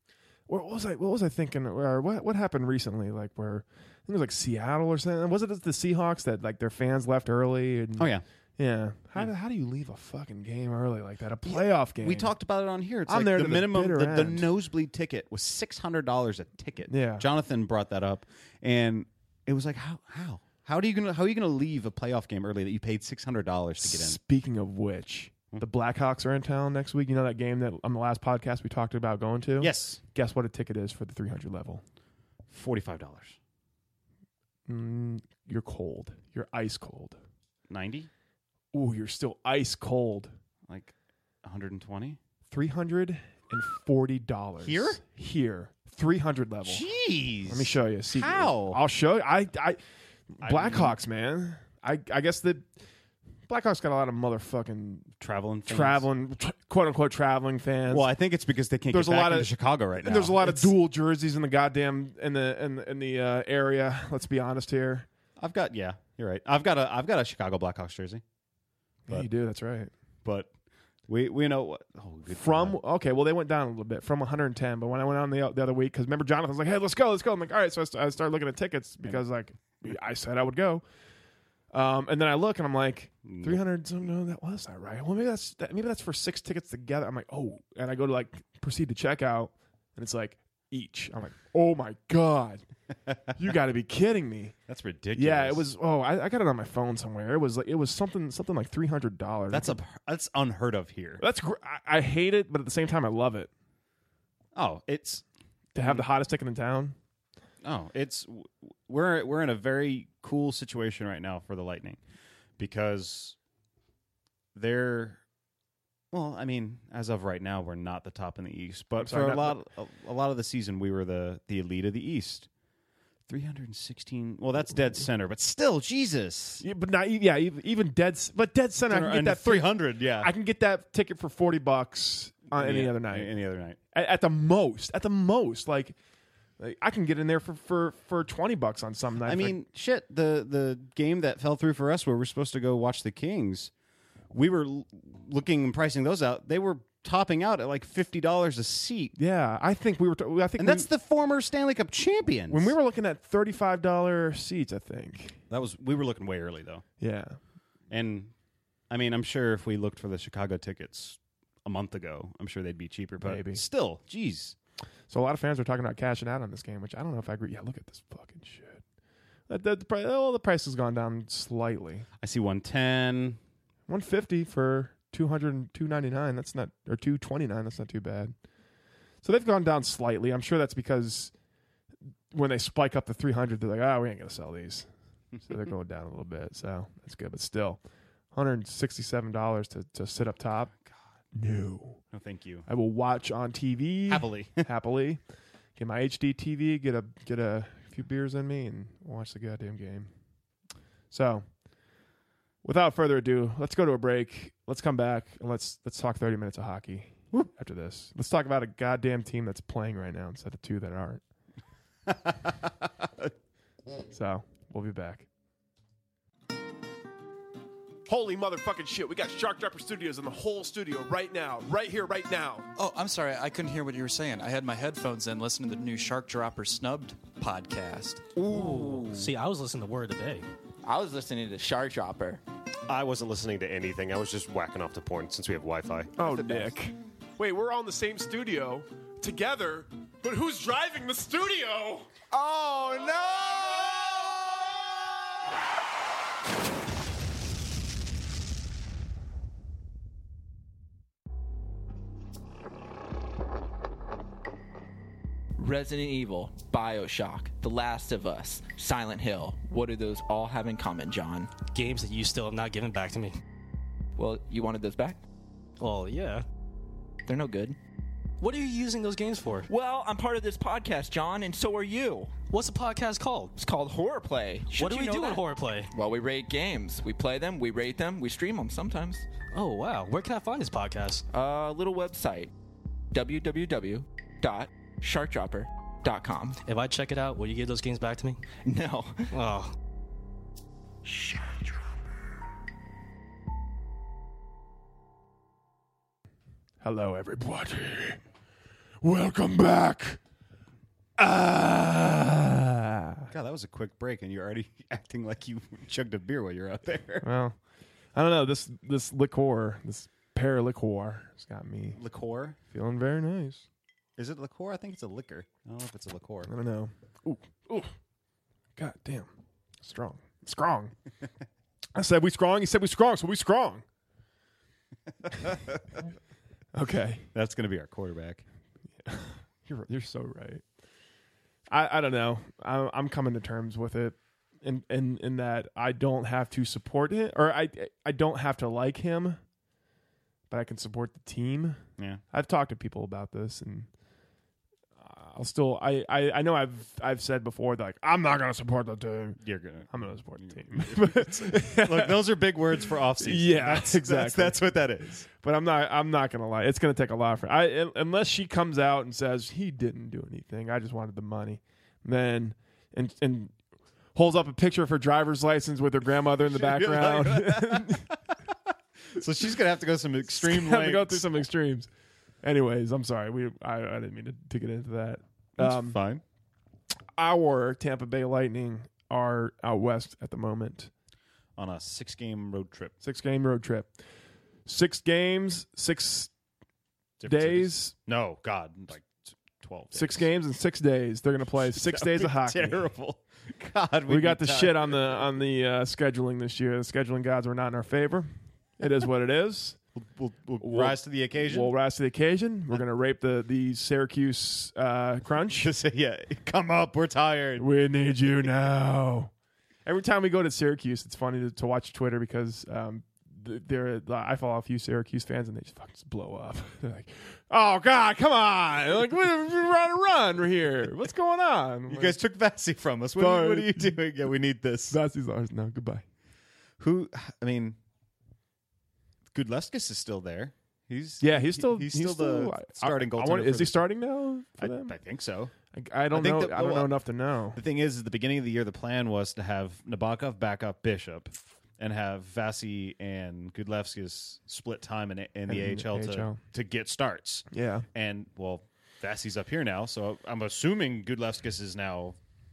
Where- what was I? What was I thinking? Or what what happened recently? Like where I think it was like Seattle or something. Was it the Seahawks that like their fans left early? And, Oh yeah, yeah. How do, how do you leave a fucking game early like that? A playoff game. we talked about it on here. It's I'm like there the to the minimum. bitter The, the end. nosebleed ticket was six hundred dollars a ticket. Yeah. Jonathan brought that up, and it was like, how how how do you gonna how are you gonna leave a playoff game early that you paid six hundred dollars to get in? Hmm? Speaking of which, the Blackhawks are in town next week. You know that game that on the last podcast we talked about going to. Yes, Guess what a ticket is for the 300 level. forty five dollars, Mm, you're cold. You're ice cold. ninety, Ooh, you're still ice cold. like one hundred and twenty. Three hundred and forty dollars Here? Here. 300 level. Jeez. Let me show you. See How? I'll show you. I, I I Blackhawks, man. I, I guess the Blackhawks got a lot of motherfucking Traveling. fans. traveling, tr quote unquote traveling fans. Well, I think it's because they can't There's get a back lot of- into Chicago right now. and there's a lot It's- of dual jerseys in the goddamn in the in, the- in the uh, area. Let's be honest here. I've got yeah, you're right. I've got a I've got a Chicago Blackhawks jersey, yeah, But- you do. That's right. but we we know what oh, good From God. okay, well they went down a little bit from 110, but when I went on the, the other week, because remember Jonathan was like, "Hey, let's go, let's go." I'm like, "All right," so I, st- I started looking at tickets because like I said I would go, um, and then I look and I'm like, Mm. 300. So no, that was not right. Well, maybe that's that, maybe that's for six tickets together. I'm like, oh, and I go to like proceed to checkout, and it's like each. I'm like, oh my god, you got to be kidding me. that's ridiculous. Yeah, it was. Oh, I, I got it on my phone somewhere. It was like it was something something like three hundred dollars. that's a that's unheard of here. that's gr- I, I hate it, but at the same time I love it Oh, it's to have the Mm. hottest ticket in town. Oh, it's we're we're in a very cool situation right now for the Lightning because they're well, I mean, as of right now, we're not the top in the East, I'm but sorry, for a not- lot a, a lot of the season, we were the the elite of the East. Three hundred and sixteen. Well, that's dead center, but still, Jesus, Yeah, but not e- yeah, even, even dead. c- But dead center, I can get that three. three hundred. Yeah, I can get that ticket for forty bucks on any Yeah, other night. Any other night. at, at the most. At the most, like, like I can get in there for for for twenty bucks on some night. I mean, shit. The the game that fell through for us, where we're supposed to go watch the Kings, we were l- looking and pricing those out. They were topping out at like fifty dollars a seat, yeah, I think we were. T- I think and we- that's the former Stanley Cup champions. when we were looking at thirty five dollar seats. I think. that was we were looking way early though, Yeah. and I mean, I'm sure if we looked for the Chicago tickets a month ago, I'm sure they'd be cheaper. But Maybe. still, jeez. So a lot of fans were talking about cashing out on this game, which I don't know if I agree. Yeah, look at this fucking shit. That, that the price, oh, the price has gone down slightly. I see one ten. One fifty for 200 and 299 That's not or two twenty nine. That's not too bad. So they've gone down slightly. I'm sure that's because when they spike up to three hundred, they're like, "Ah, we ain't gonna sell these." So they're going down a little bit. So that's good, but still, one hundred sixty seven dollars to to sit up top. God, no. No, thank you. I will watch on TV Happily. happily. Get my HD TV, get a get a few beers in me, and watch the goddamn game. So, without further ado, let's go to a break. Let's come back and let's let's talk thirty minutes of hockey after this. Let's talk about a goddamn team that's playing right now instead of two that aren't. so we'll be back. Holy motherfucking shit! We got Shark Dropper Studios in the whole studio right now, right here, right now. Oh, I'm sorry. I couldn't hear what you were saying. I had my headphones in listening to the new Shark Dropper Snubbed podcast. See, I was listening to Word of the Day. I was listening to Shark Dropper. I wasn't listening to anything. I was just whacking off to porn since we have Wi Fi. Oh, Nick. Wait, we're all in the same studio together, but who's driving the studio? Oh no! Resident Evil, Bioshock, The Last of Us, Silent Hill. What do those all have in common, John? Games that you still have not given back to me. Well, you wanted those back? Well, yeah. They're no good. What are you using those games for? Well, I'm part of this podcast, John, and so are you. What's the podcast called? It's called Horror Play. what Should do you we know do that? in horror play? Well, we rate games. We play them, we rate them, we stream them sometimes. Oh wow, where can I find this podcast? A little website www.sharkdropper.com. If I check it out, will you give those games back to me? No. Oh, Hello, everybody. Welcome back. Ah. God, that was a quick break, and you're already acting like you chugged a beer while you're out there. Well, I don't know. This this liqueur, this pear liqueur, has got me Liqueur. feeling very nice. Is it liqueur? I think it's a liquor. I don't know if it's a liqueur. I don't know. Ooh, ooh. God damn. Strong. Strong. I said we strong. He said we strong. So we strong. okay. That's going to be our quarterback. You're you're so right. I I don't know. I, I'm coming to terms with it, and in, in, in that I don't have to support it, or I I don't have to like him, but I can support the team. Yeah. I've talked to people about this, and I'll still. I, I, I know I've I've said before that like, I'm not gonna support the team. You're gonna I'm gonna support the team. look. Those are big words for off season. Yeah, that's, That's, exactly. that's what that is. but I'm not. I'm not gonna lie. It's gonna take a lot for. I un- unless she comes out and says he didn't do anything. I just wanted the money. Then and and holds up a picture of her driver's license with her grandmother in the background. So she's gonna have to go some extreme Have to go through lengths. some extremes. Anyways, I'm sorry. We I, I didn't mean to, to get into that. Um, Fine. our Tampa Bay Lightning are out west at the moment. On a six-game road trip. Six game road trip. Six games, six Different days, cities. No, God, like t- twelve. Days. six games, and six days. They're gonna play six That'd days of be hockey. Terrible. God, We got the shit on the on the uh, scheduling this year. The scheduling gods were not in our favor. It is what it is. We'll, we'll rise to the occasion. We'll rise to the occasion. We're gonna rape the the Syracuse uh, crunch. to say, yeah, come up. We're tired. We need you now. Every time we go to Syracuse, it's funny to, to watch Twitter because um, th- there I follow a few Syracuse fans and they just fucking just blow up. They're like, "Oh God, come on! Like we're, we're on a run. We're here. What's going on?" I'm You like, guys took Vassy from us. What are, Sorry. you- what are you doing? Yeah, we need this. Zazi's ours now. Goodbye. Who? I mean, Gudleskis is still there. He's Yeah, he's still he's, still, the I- starting I goaltender. wonder- is for he the- starting now? For them? I, I think so. I, I don't think know. that- I don't well, know enough to know. The thing is, at the beginning of the year, the plan was to have Nabokov back up Bishop and have Vassy and Gudlevskis split time in, in the And AHL, To, AHL. to get starts. Yeah. And, well, Vassy's up here now, so I'm assuming Gudlevskis is now